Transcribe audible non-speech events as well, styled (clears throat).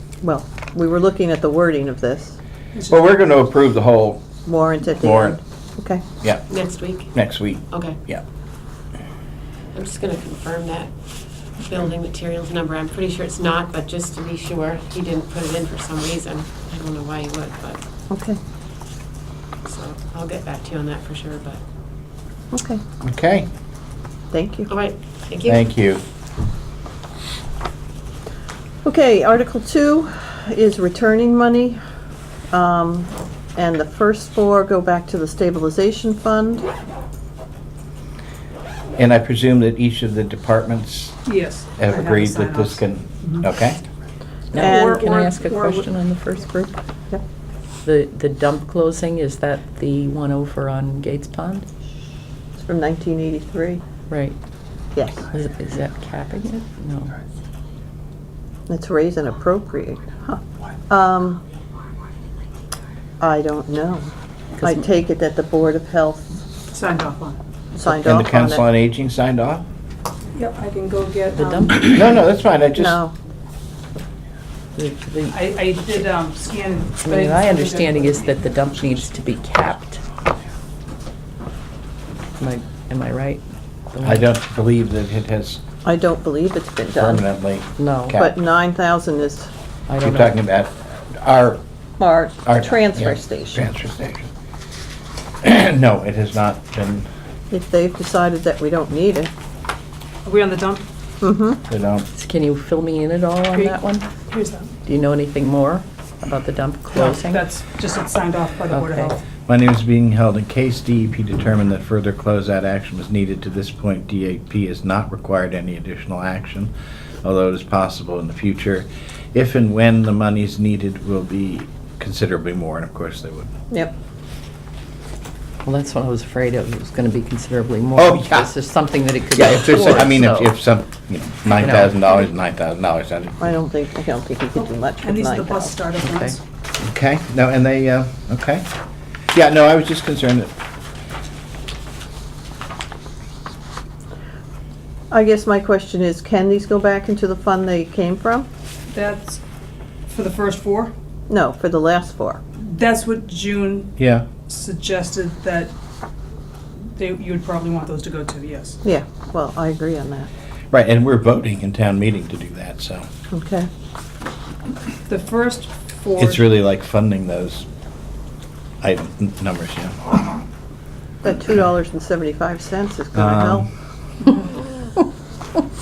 Well, we were looking at the wording of this Well, we're going to approve the whole warrant at the end. Warrant. Okay. Next week? next week. Okay. Yeah. I'm just gonna confirm that building materials number. I'm pretty sure it's not, but just to be sure, he didn't put it in for some reason. I don't know why he would, but, Okay. so I'll get back to you on that for sure, but, Okay. Okay, Thank you. all right, thank you. thank you. Okay, Article Two is returning money. Um, and the first four go back to the stabilization fund. And I presume that each of the departments Yes. I have the agreed that this sign-offs. can, okay? And- Now, can Or- I ask a or- or- question on the first group? Yep. The, the dump closing, is that the one over on Gates Pond? It's from 1983. Right. Yes. Is, is that capping it? No. Let's raise and appropriate. Huh. Um, I don't know. I take it that the Board of Health Signed off on. signed And the off Council on on it. Aging signed off? Yep, I can go get, The um, dump, No, no, that's fine, I just. No, the, the, I, I did um, scan. I mean, my understanding is that the dump needs to be capped. Am I, am I right? The I one- don't believe that it has I don't believe it's been done. permanently. No. capped. But 9,000 is I You're don't talking know. about our, our our. transfer yeah, station. Transfer station. (clears throat) No, it has not been, If they've decided that we don't need it. Are we on the dump? Mm-hmm. they don't, So Can you fill me in at all on Okay. that one? Here's that. Do you know anything more about the dump closing? That's just, it's signed off by the Board of Okay. Health. Money was being held in case DEP determined that further closeout action was needed. To this point, DEP has not required any additional action, although it is possible in the future. If and when the monies needed will be considerably more, and of course they would. Yep. Well, that's what I was afraid of, it was gonna be considerably more. Oh, yeah. This is something that it could be Yeah, if there's, afforded, I mean, if, so- if some, you know, nine thousand dollars, nine thousand dollars, I don't think, I don't think we could do much And with these are the bus 9,000. startup Okay. ones. okay, no, and they, uh, okay. Yeah, no, I was just concerned that, I guess my question is, can these go back into the fund they came from? That's for the first four. No, for the last four. That's what June yeah, suggested that they, you would probably want those to go to, yes. Yeah, well, I agree on that. right, and we're voting in town meeting to do that, so. Okay. The first four. It's really like funding those item, n- numbers, yeah. That $2.75 is gonna help. Um,